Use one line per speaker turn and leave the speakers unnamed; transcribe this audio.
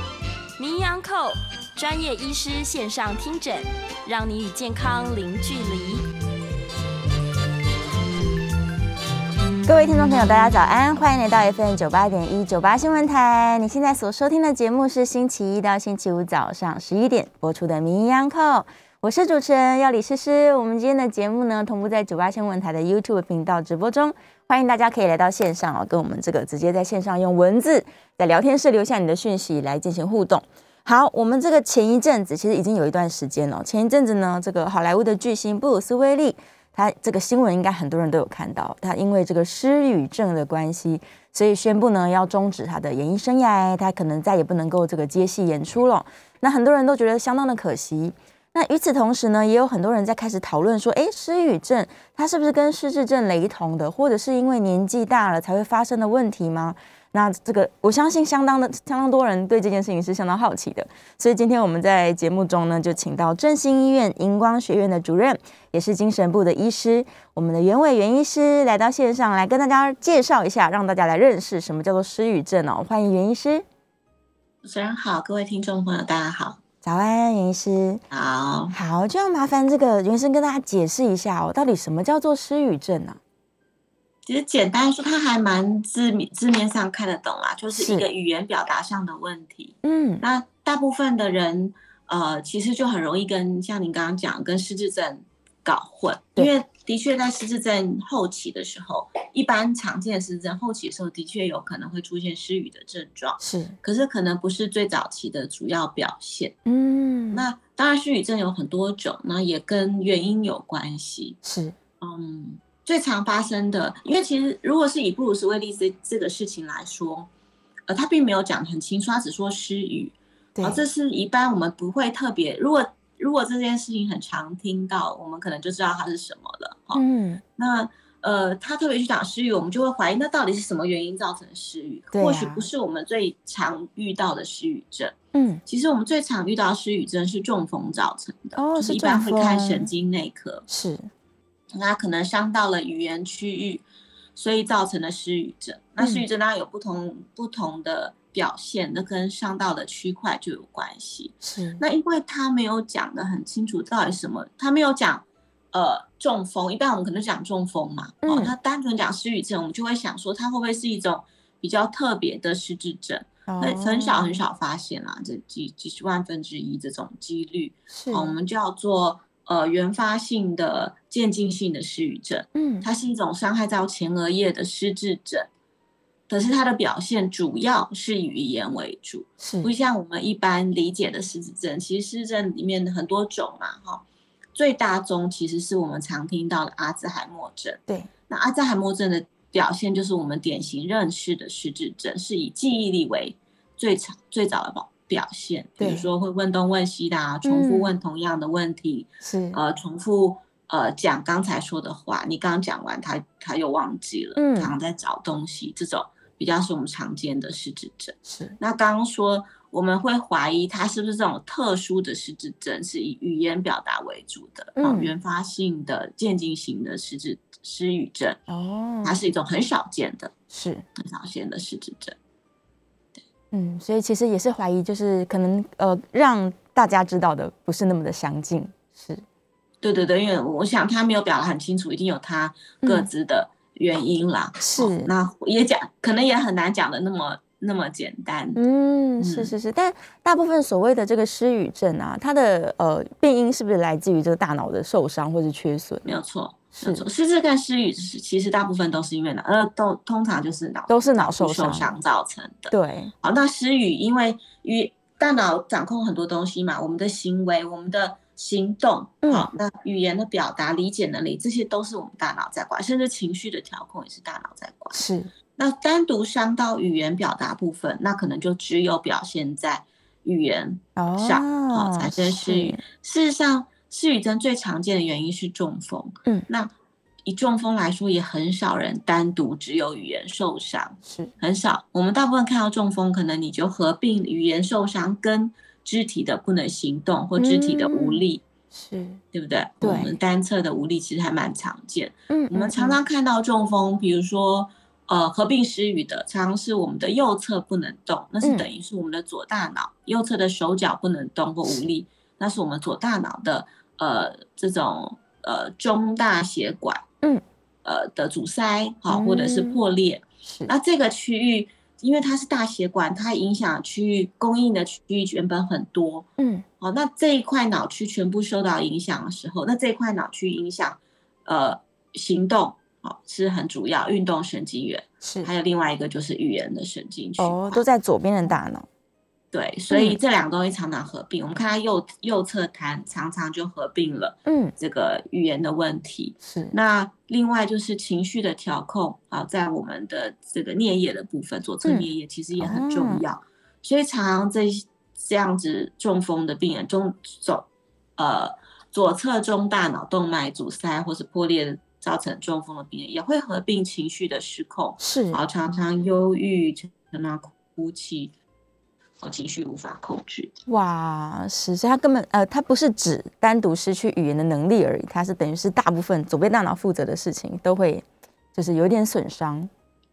名医 Uncle 专业医师线上听诊，让你与健康零距离。
各位听众朋友，大家早安，欢迎来到 FM 九八点一九八新闻台。你现在所收听的节目是星期一到星期五早上十一点播出的《名医央叩》，我是主持人要李诗诗。我们今天的节目呢，同步在九八新闻台的 YouTube 频道直播中，欢迎大家可以来到线上哦，跟我们这个直接在线上用文字在聊天室留下你的讯息来进行互动。好，我们这个前一阵子其实已经有一段时间了，前一阵子呢，这个好莱坞的巨星布鲁斯威利。他这个新闻应该很多人都有看到，他因为这个失语症的关系，所以宣布呢要终止他的演艺生涯，他可能再也不能够这个接戏演出了。那很多人都觉得相当的可惜。那与此同时呢，也有很多人在开始讨论说，诶，失语症它是不是跟失智症雷同的，或者是因为年纪大了才会发生的问题吗？那这个我相信相当的相当多人对这件事情是相当好奇的，所以今天我们在节目中呢，就请到振兴医院荧光学院的主任，也是精神部的医师，我们的袁伟袁医师来到线上来跟大家介绍一下，让大家来认识什么叫做失语症哦。欢迎袁医师，
主持人好，各位听众朋友大家好，
早安，袁医师。
好，
好，就要麻烦这个袁医生跟大家解释一下哦，到底什么叫做失语症啊？
其实简单说，它还蛮字面字面上看得懂啦，就是
是
一个语言表达上的问题。
嗯，
那大部分的人，呃，其实就很容易跟像您刚刚讲，跟失智症搞混，因
对
为的确在失智症后期的时候，一般常见的失智症后期的时候，的确有可能会出现失语的症状，
是，
可是可能不是最早期的主要表现。
嗯，
那当然，失语症有很多种，那也跟原因有关系。
是，
嗯，最常发生的，因为其实如果是以布鲁斯威利斯这个事情来说，呃，他并没有讲得很清楚，他只说失语，
对
然，后这是一般我们不会特别，如果如果这件事情很常听到，我们可能就知道它是什么了哈、
嗯，
那呃，他特别去讲失语，我们就会怀疑那到底是什么原因造成失语？
对
或许
啊
不是我们最常遇到的失语症。
嗯，
其实我们最常遇到失语症是中风造成的，
哦
就是一般
中
会看
风
神经内科。
是，
那可能伤到了语言区域，所以造成了失语症。那
嗯
失语症当然有不同、不同的表现，那跟伤到的区块就有关系。
是，
那因为他没有讲的很清楚到底什么，他没有讲呃中风，一般我们可能讲中风嘛，哦
嗯，
他单纯讲失语症，我们就会想说他会不会是一种比较特别的失智症，很很少很
哦，
少发现啦，这几几十万分之一这种几率。
是，
哦，我们叫做呃原发性的渐进性的失语症，
嗯，
它是一种伤害到前额叶的失智症，可是它的表现主要是以语言为主，
是，
不像我们一般理解的失智症，其实失智症里面的很多种嘛，哈、最大宗其实是我们常听到的阿兹海默症。
对，
那阿兹海默症的表现就是我们典型认识的失智症，是以记忆力为最早最早的表表现，比
对嗯
如说会问东问西的、啊，重复问同样的问题，
是，
呃，重复呃讲刚才说的话，你刚刚讲完他他又忘记了，
嗯
常常在找东西，这种比较是我们常见的失智症。
是，
那刚刚说我们会怀疑他是不是这种特殊的失智症，是以语言表达为主的，
嗯
啊原发性的渐进型的失智失语症，
哦，
它是一种很少见的、
是，
很少见的失智症。
嗯，所以其实也是怀疑，就是可能呃，让大家知道的不是那么的详尽，是，
哦对对对，因为我想他没有表达很清楚，一定有他各
嗯
自的原因啦。
是
哦那也讲可能也很难讲的那么那么简单。
嗯，是
嗯
是是，但大部分所谓的这个失语症啊，它的呃病因是不是来自于这个大脑的受伤或是缺损？
没有错，没
是
有，错。失智跟失语是其实大部分都是因为脑，呃，都通常就是脑
都是脑
受
受伤。
伤造成的。
对，
好，那失语因为语大脑掌控很多东西嘛，我们的行为、我们的行动，
嗯
好，那语言的表达、理解能力，这些都是我们大脑在管，甚至情绪的调控也是大脑在管。
是，
那单独伤到语言表达部分，那可能就只有表现在语言
哦，
上啊、产生失语
是。
事实上，失语症最常见的原因是中风。
嗯
那以中风来说，也很少人单独只有语言受伤。
是，
很少。我们大部分看到中风，可能你就合并语言受伤跟肢体的不能行动或肢体的无力，
是，
对不对？
嗯对
我们单侧的无力其实还蛮常见。
嗯
我们常
嗯
常看到中风，比如说呃合并失语的，常常是我们的右侧不能动，那是
嗯
等于是我们的左大脑、右侧的手脚不能动或无力，那是我们左大脑的呃这种呃中大血管
嗯
呃的阻塞好、或者是
嗯
破裂，
是，
那这个区域，因为它是大血管，它影响区域供应的区域原本很多，
嗯
好，那这一块脑区全部受到影响的时候，那这一块脑区影响，呃，行动，好是很主要，运动神经元，
是
还有另外一个就是语言的神经区块，
哦，都在左边的大脑，
对，所以这两个东西常常合并。我们看它右右侧瘫常常就合并了
嗯
这个语言的问题，
是，
那另外就是情绪的调控啊，在我们的这个颞叶的部分，左侧
嗯
颞叶其实也
哦
很重要。所以常常这这样子中风的病人中左呃左侧中大脑动脉阻塞或是破裂造成中风的病人，也会合并情绪的失控，
是
然后常常忧郁、常常哭泣，哦情绪无法控制。
哇，是，所以他根本呃，他不是只单独失去语言的能力而已，他是等于是大部分左边大脑负责的事情都会就是有点损伤，